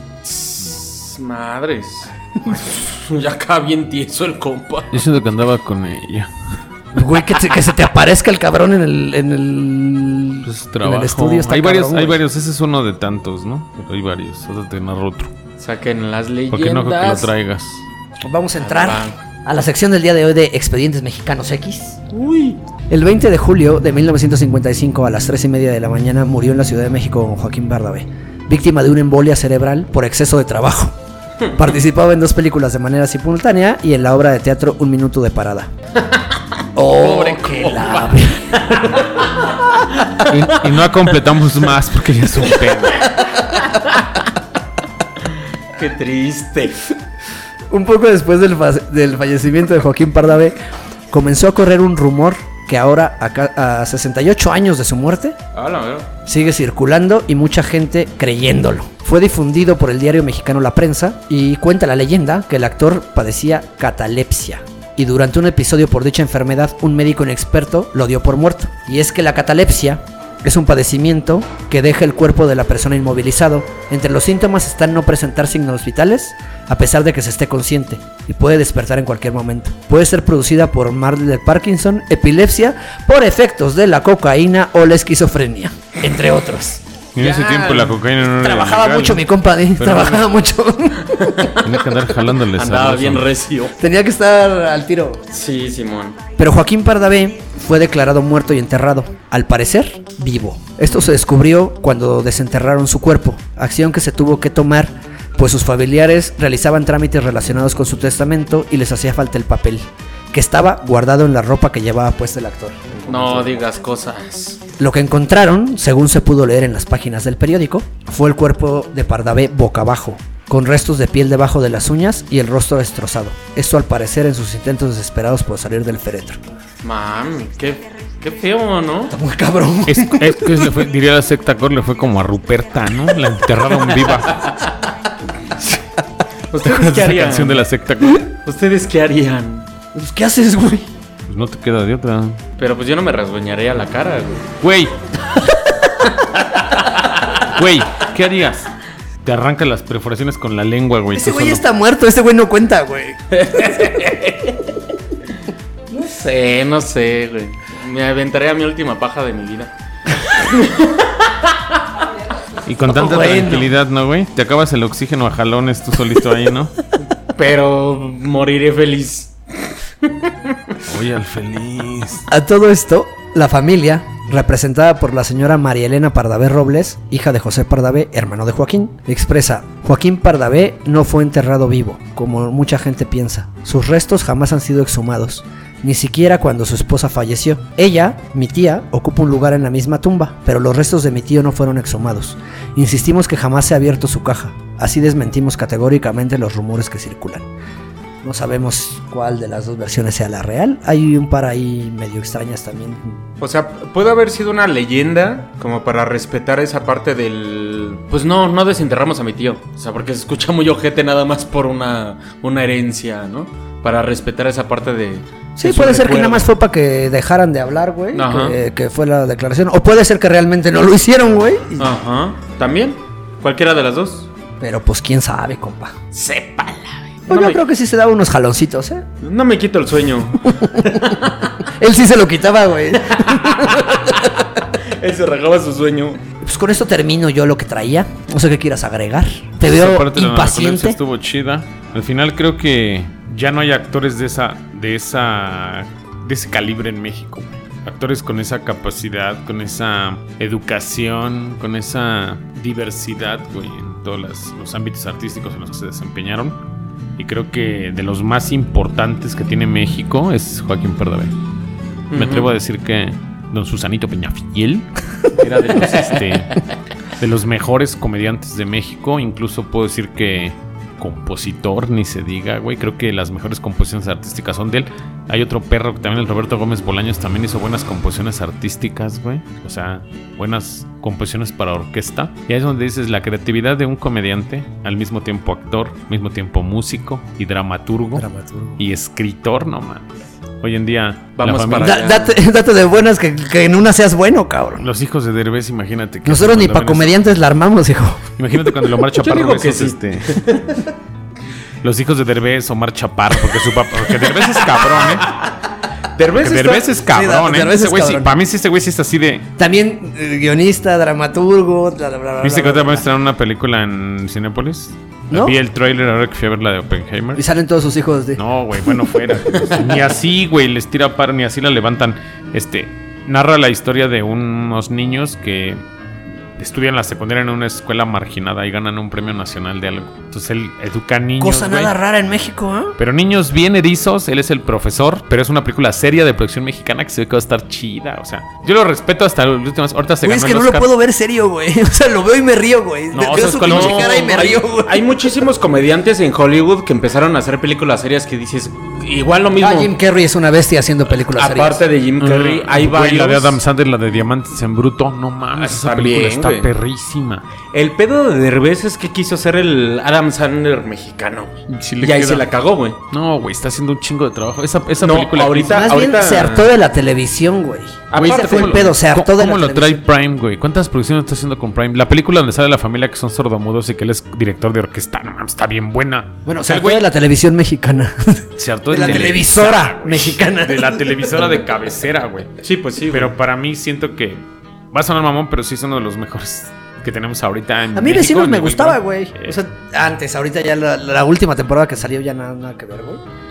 Madres. ya acá bien tieso el compa. Yo siento que andaba con ella. Güey, que, te- que se te aparezca el cabrón en el. En el, Pues en trabajo. el estudio está hay varios, cabrón, hay güey. varios. Ese es uno de tantos, ¿no? Pero hay varios. Ahora te narro otro. Saquen las leyendas. Porque no creo que lo traigas. Pues Vamos a entrar Ah, a la sección del día de hoy de Expedientes Mexicanos X. Uy. El 20 de julio de 1955 a las 3 y media de la mañana murió en la Ciudad de México don Joaquín Bardavé, víctima de una embolia cerebral por exceso de trabajo. Participaba en dos películas de manera simultánea y en la obra de teatro Un Minuto de Parada. ¡Oh, qué la ve- Y, y no completamos más porque ya es un pedo. Qué triste. Un poco después del, fa- del fallecimiento de Joaquín Pardavé, comenzó a correr un rumor que ahora, a ca- a 68 años de su muerte, Hola, bro. sigue circulando y mucha gente creyéndolo. Fue difundido por el diario mexicano La Prensa y cuenta la leyenda que el actor padecía catalepsia. Y durante un episodio por dicha enfermedad, un médico inexperto lo dio por muerto. Y es que la catalepsia es un padecimiento que deja el cuerpo de la persona inmovilizado. Entre los síntomas están no presentar signos vitales, a pesar de que se esté consciente, y puede despertar en cualquier momento. Puede ser producida por mal de Parkinson, epilepsia, por efectos de la cocaína o la esquizofrenia, entre otros. En ese tiempo la cocaína no era Trabajaba legal. mucho mi compadre, trabajaba mucho. Tenía que andar jalándole Andaba sabroso. bien recio. Tenía que estar al tiro. Sí, Simón. Pero Joaquín Pardavé fue declarado muerto y enterrado, al parecer vivo. Esto se descubrió cuando desenterraron su cuerpo, acción que se tuvo que tomar pues sus familiares realizaban trámites relacionados con su testamento y les hacía falta el papel, que estaba guardado en la ropa que llevaba puesta el actor. No digas cosas. Lo que encontraron, según se pudo leer en las páginas del periódico, fue el cuerpo de Pardavé boca abajo, con restos de piel debajo de las uñas y el rostro destrozado. Esto al parecer en sus intentos desesperados por salir del féretro. Mami, qué, qué feo, ¿no? Muy cabrón. Es, es que le fue- diría la secta core, le fue como a Ruperta, ¿no? La enterraron viva. ¿Ustedes qué Esa harían? canción de la secta core. ¿Ustedes qué harían? Pues, ¿Qué haces, güey? Pues no te queda de otra. Pero pues yo no me rasguñaría la cara, güey. Güey. Güey, ¿qué harías? Te arranca las perforaciones con la lengua, güey. Ese tú güey solo. está muerto, ese güey no cuenta, güey. No sé, no sé, güey. Me aventaría mi última paja de mi vida. Y con tanta Bueno. tranquilidad, ¿no, güey? Te acabas el oxígeno a jalones tú solito ahí, ¿no? Pero moriré feliz. Oye, al feliz. A todo esto, la familia, representada por la señora María Elena Pardavé Robles, hija de José Pardavé, hermano de Joaquín, expresa, Joaquín Pardavé no fue enterrado vivo, como mucha gente piensa. Sus restos jamás han sido exhumados, ni siquiera cuando su esposa falleció. Ella, mi tía, ocupa un lugar en la misma tumba, pero los restos de mi tío no fueron exhumados. Insistimos que jamás se ha abierto su caja. Así desmentimos categóricamente los rumores que circulan. No sabemos cuál de las dos versiones sea la real. Hay un par ahí medio extrañas también. O sea, puede haber sido una leyenda como para respetar esa parte del... Pues no, no desenterramos a mi tío. O sea, porque se escucha muy ojete nada más por una, una herencia, ¿no? Para respetar esa parte de... Sí, de su puede ser que recuerdo. nada más fue para que dejaran de hablar, güey. Ajá. Que, que fue la declaración. O puede ser que realmente no lo hicieron, güey. y- Ajá. ¿También? ¿Cualquiera de las dos? Pero pues quién sabe, compa. Sépala. Pues No yo me- creo que sí se daba unos jaloncitos, ¿eh? No me quito el sueño. Él sí se lo quitaba, güey. Él se regaba su sueño. pues con esto termino yo lo que traía. No sé qué quieras agregar. Te veo Esa parte de la narcolepsia impaciente. estuvo chida. Al final creo que ya no hay actores de esa de esa de ese calibre en México. güey. Actores con esa capacidad, con esa educación, con esa diversidad, güey, en todos las- los ámbitos artísticos en los que se desempeñaron. Y creo que de los más importantes que tiene México es Joaquín Pardavé. Me atrevo a decir que Don Susanito Peñafiel era de los, este, de los mejores comediantes de México. Incluso puedo decir que compositor, ni se diga, güey. Creo que las mejores composiciones artísticas son de él. Hay otro perro que también el Roberto Gómez Bolaños también hizo buenas composiciones artísticas, güey. O sea, buenas composiciones para orquesta. Y ahí es donde dices la creatividad de un comediante, al mismo tiempo actor, mismo tiempo músico y dramaturgo y escritor, no mames. Hoy en día la Vamos familia- para Da- date, date de buenas que, que en una seas bueno, cabrón. los hijos de Derbez, imagínate. que Nosotros ni cuando para ven eso- comediantes la armamos, hijo. Imagínate cuando Omar Chaparro digo ve que esos, sí. este, Los hijos de Derbez, Omar Chaparro, porque su papá. Porque Derbez es cabrón, ¿eh? Derbez, Porque está- Derbez es cabrón, Sí, ¿eh? Derbez es Ese güey sí- cabrón. para mí sí, este güey sí está así de. También eh, guionista, dramaturgo, bla, bla, bla, bla, ¿Viste que bla, otra bla. vez estrenaron una película en Cinépolis? ¿No? Vi el tráiler ahora que fui a ver la de Oppenheimer. Y salen todos sus hijos de. No, güey, bueno, fuera. ni así, güey, les tira paro, ni así la levantan. Este, narra la historia de unos niños que estudian la secundaria en una escuela marginada y ganan un premio nacional de algo. Entonces él educa a niños. Cosa güey. nada rara en México, ¿eh? Pero niños bien erizos, él es el profesor, pero es una película seria de producción mexicana que se ve que va a estar chida. O sea, yo lo respeto hasta el último. Ahorita se Güey, es ganó que el no lo Oscar. puedo ver serio, güey. O sea, lo veo y me río, güey. No, veo ¿sabes su cuál? pinche No, cara y me hay- río, güey. Hay muchísimos comediantes en Hollywood que empezaron a hacer películas serias que dices igual lo mismo. Ah, Jim Carrey es una bestia haciendo películas serias. Aparte de Jim Carrey, Ah, hay güey, la de varios. Adam Sandler, la de Diamantes en Bruto. No mames, Ah, esa también, película está güey. perrísima. El pedo de Derbez es que quiso ser el Adam Sandler mexicano. Sí le y ahí queda. se la cagó, güey. No, güey, está haciendo un chingo de trabajo. Esa, esa No, película. que ahorita- hizo- Más bien ahorita- se hartó de la televisión, güey. Güey, Ese ¿cómo fue el lo- pedo, se hartó ¿Cómo, de la cómo lo trae televisión. Prime, güey? ¿Cuántas producciones está haciendo con Prime? La película donde sale la familia que son sordomudos y que él es director de orquesta. No, mames, está bien buena. Bueno, se El hartó güey de la televisión mexicana. se hartó De la tele- televisora mexicana. de la televisora de cabecera, güey. Sí, pues sí. Pero para mí siento que va a sonar mamón, pero sí es uno de los mejores que tenemos ahorita. Mm. En A mí México, vecinos en me el gustaba, Wilbur. güey. Eh, O sea, antes, ahorita ya la, la última temporada que salió ya nada, nada que ver, güey.